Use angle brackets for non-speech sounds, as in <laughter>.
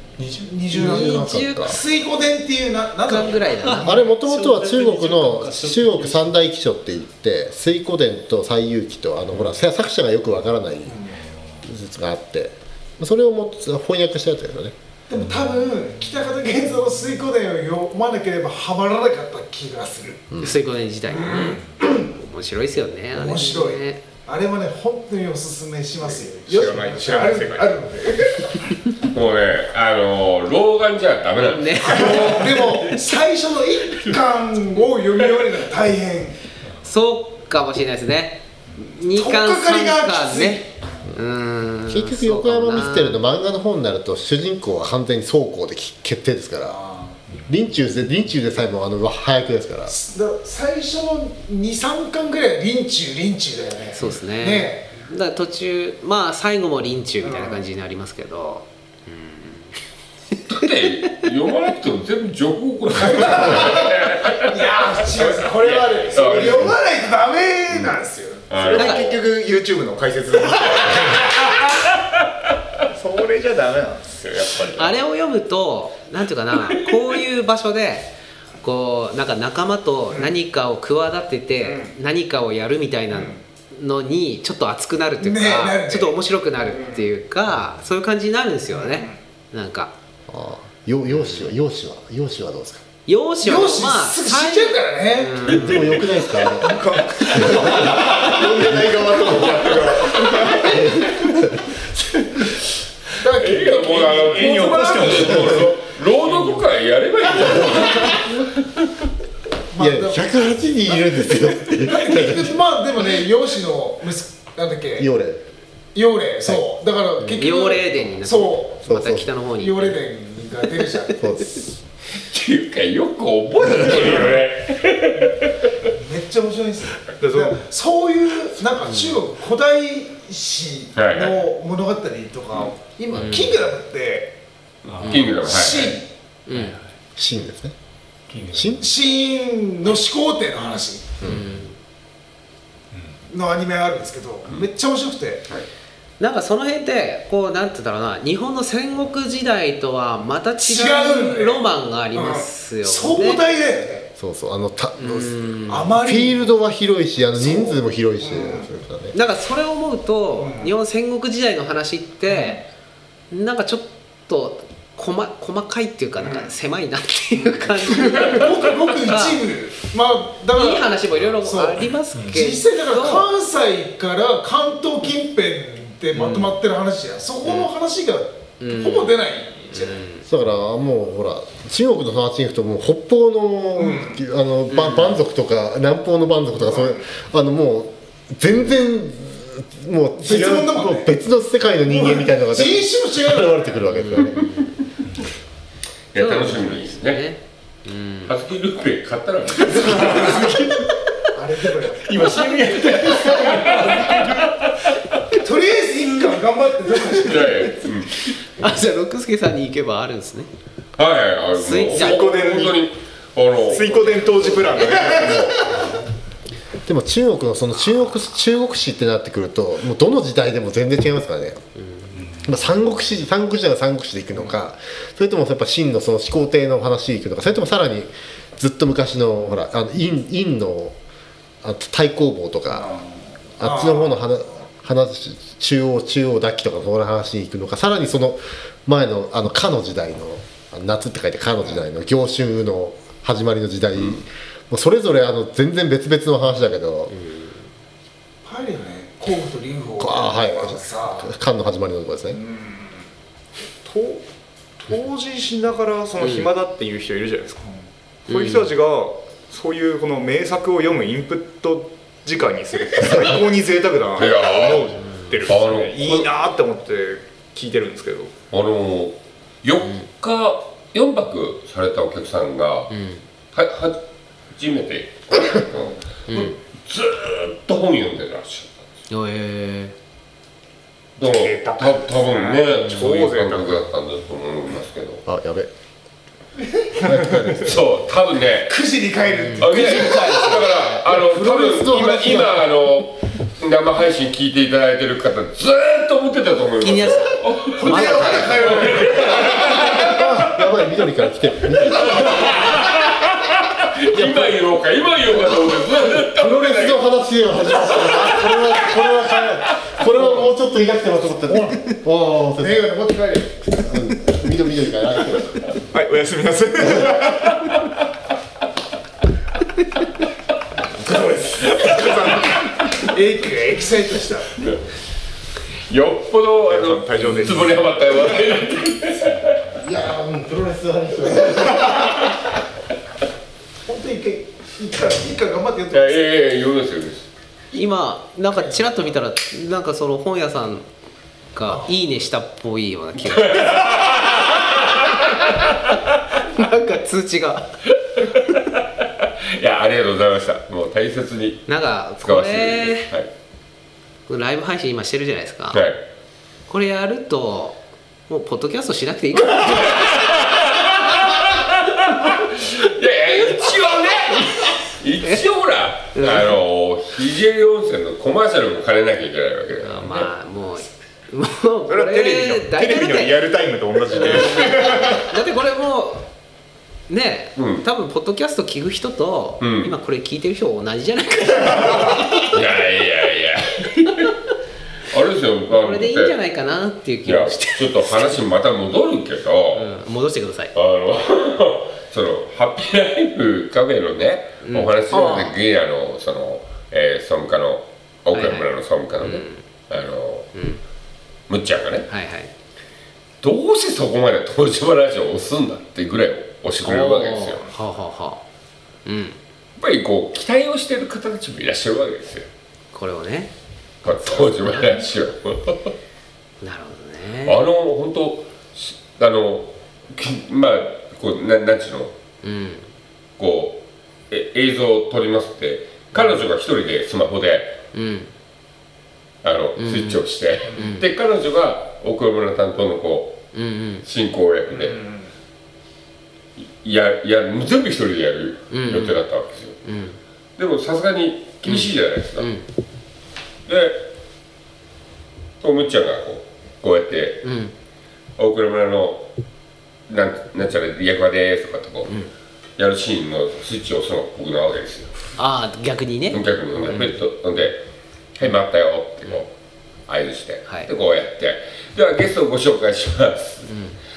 20 20何巻20か水滸伝っていうななんだろ巻うぐらいだなあれもともとは中国の中国三大記書って言って水古伝と西遊記とあのほら作者がよくわからない術があってそれをもっと翻訳したやつだよねでも多分北方玄三の水滸伝を読まなければハマらなかった気がする水滸伝自体がね面白いですよねあれね面白いあれはね本当におすすめしますよ知らない知らない世界あるあるのでもうねあの老眼じゃダメなんですねでも最初の一巻を読み終わるのが大変そうかもしれないですね二巻とっかかり三が巻ねうーん結局横そうか山もミなステルの漫画の本になると主人公は完全に走行でき決定ですから臨中で臨中でさえもあの早くですからだから最初の23巻ぐらいは臨中臨中だよねそうですねねだから途中まあ最後も臨中みたいな感じになりますけど、だって読まなくても全部情報これ入るかいやー違うこれはねそう読まないとダメなんですよ、らそれが結局 YouTube の解説でそれじゃダメなんですよやっぱありれを読むとなんていうかなこういう場所でこうなんか仲間と何かを企てて何かをやるみたいなのにちょっと熱くなるっていうか、ねなるねちょっと面白くなるっていうか、そういう感じになるんですよね、なんかああよ容姿は容姿は容姿はどうですか容姿は容姿すぐ死んじゃうからね、でもよくないですかあれだからいいよもうあの絵に起こしてほしい朗読会やればいいんだよまあいや108人いるんですよ結局まあでもね容姿の息子なんだっけヨレ幼霊そうだから結局幼霊伝になってそそうまた北の方うに幼霊伝が出るじゃんめっそうですっていうかよく覚えてるよねちゃ面白いんですよでそのだからそういうなんか中国古代史はいはの物語とか今キングダムってキングダムはい秦うんシンですね秦の始皇帝の話のアニメがあるんですけどめっちゃ面白くてなんかその辺でこうなんて言うんだろうな日本の戦国時代とはまた違違ううロマンがありますよね。うん壮大だよねそうそうあのたあまフりにィールドは広いしあの人数も広いしそういうことだねだからそれを思うと、うん日本戦国時代の話って、なんかちょっと細細かいっていうかなんか狭いなっていう感じ、ごくごく一部まあだからいい話もいろいろそうありますけど実際だから関西から関東近辺でまとまってる話や、そこの話がほぼ出ないじゃない、だからもうほら中国の話に行くともう北方の,、あのば蛮族とか南方の蛮族とかそういうあのもう全然もう別違う物だもんねう別の世界の人間みたいなのが人現種も違うれてくるわけですよねいや楽しみですね。ハスキールーペ買ったらねあれでもよ今 CM やってとりあえず一巻頑張ってどうかしていやいやうんあじゃあ六輔さんに行けばあるんですね。はいはいあのスイッチ本当にあの水滸伝当時プランがねでも中国のその中国中国史ってなってくるともうどの時代でも全然違いますからね、まあ、三国史三国時代は三国史でいくのか、それともやっぱ秦のその始皇帝の話でいくのかそれともさらにずっと昔のほらあの陰陰のあの太公望とかあっちの方の話話中央中央脱起とかその話に行くのかさらにその前のあのかの時代のあの夏って書いてかの時代の行春の始まりの時代、もうそれぞれあの全然別々の話だけど、入るよね甲府と龍鵬こあはいさ缶の始まりのとこですね、と当時しながらその暇だっていう人いるじゃないですか、そういう人たちがそういうこの名作を読むインプット時間にするって最高に贅沢だなって思ってるんですよねいやーいいなーって思って聞いてるんですけどあの4日、四泊されたお客さんが、は初めて、うんずーっと本読んでらっしえゃった贅だ沢からた多分ね超そういう感贅覚だったんだと思いますけどあやべそう多分ね9時に帰るあねだからあの多分今今あの生配信聞いていただいてる方ずーっと思ってたと思います気になってたまだかよあやばい緑から来てる今言おうか今言おうかと思ってずーっとプロレスの話を始めましたあこれはこれは変えこれはもうちょっと描きてもらと思ったねおお映画で持って帰る緑緑から描いてますはいおやすみなさいエイクがエキサイトしたよっぽどあの退場ですつぼにはまったよいやーうんプロレスの話は本当に一回一回一回頑張ってやっいてやいやいや言うですよ言うです今なんかちらっと見たらなんかその本屋さんが「いいね」したっぽいような気がなんか通知がいやありがとうございましたもう大切になんか使こわせていただきれますライブ配信今してるじゃないですか、はい、はいこれやるともうポッドキャストしなくていいから <laughs> いやいや一応ね一応ほらあの肘襟温泉のコマーシャルも兼ねなきゃいけないわけだから、まあも <laughs> うもうこそれはテレビのテ大レ体ビだのっリアてルタイムと同じでだってこれもうねえ、うん多分ポッドキャスト聞く人と、うん今これ聞いてる人同じじゃないかいやいやいやあれですよこれでいいんじゃないいかなっていうい気もやして、ちょっと話また戻るけど、うん戻してくださいあの <laughs> そのハッピーライフカフェのね、お話の時にあのその、えー、総務課の大倉村の総務課のね、あの、むっちゃんがねはいはいどうしてそこまで東芝ラジオを押すんだっていうぐらい押してくれるわけですよやっはあ、はあはあ、うんぱりこう期待をしている方たちもいらっしゃるわけですよこれをね東芝ラジオなるほどあねの本当しあのきまあこうななんちゅうのうんこうえ映像を撮りますって彼女が一人でスマホでうんあの、スイッチをして、で彼女が大黒村担当のこううんうん進行役で、いやいや全部一人でやる予定だったわけですよ、んでもさすがに厳しいじゃないですか、うんでこうむっちゃんがこうこうやってうん「大黒村のなんなんちゃら役場でーす」とかとこう、やるシーンのスイッチを押すのが僕なわけですよああ逆にねお客もねベッド飲んで「はい待ったよ」ってこう合図して、はいでこうやって「ではゲストをご紹介します」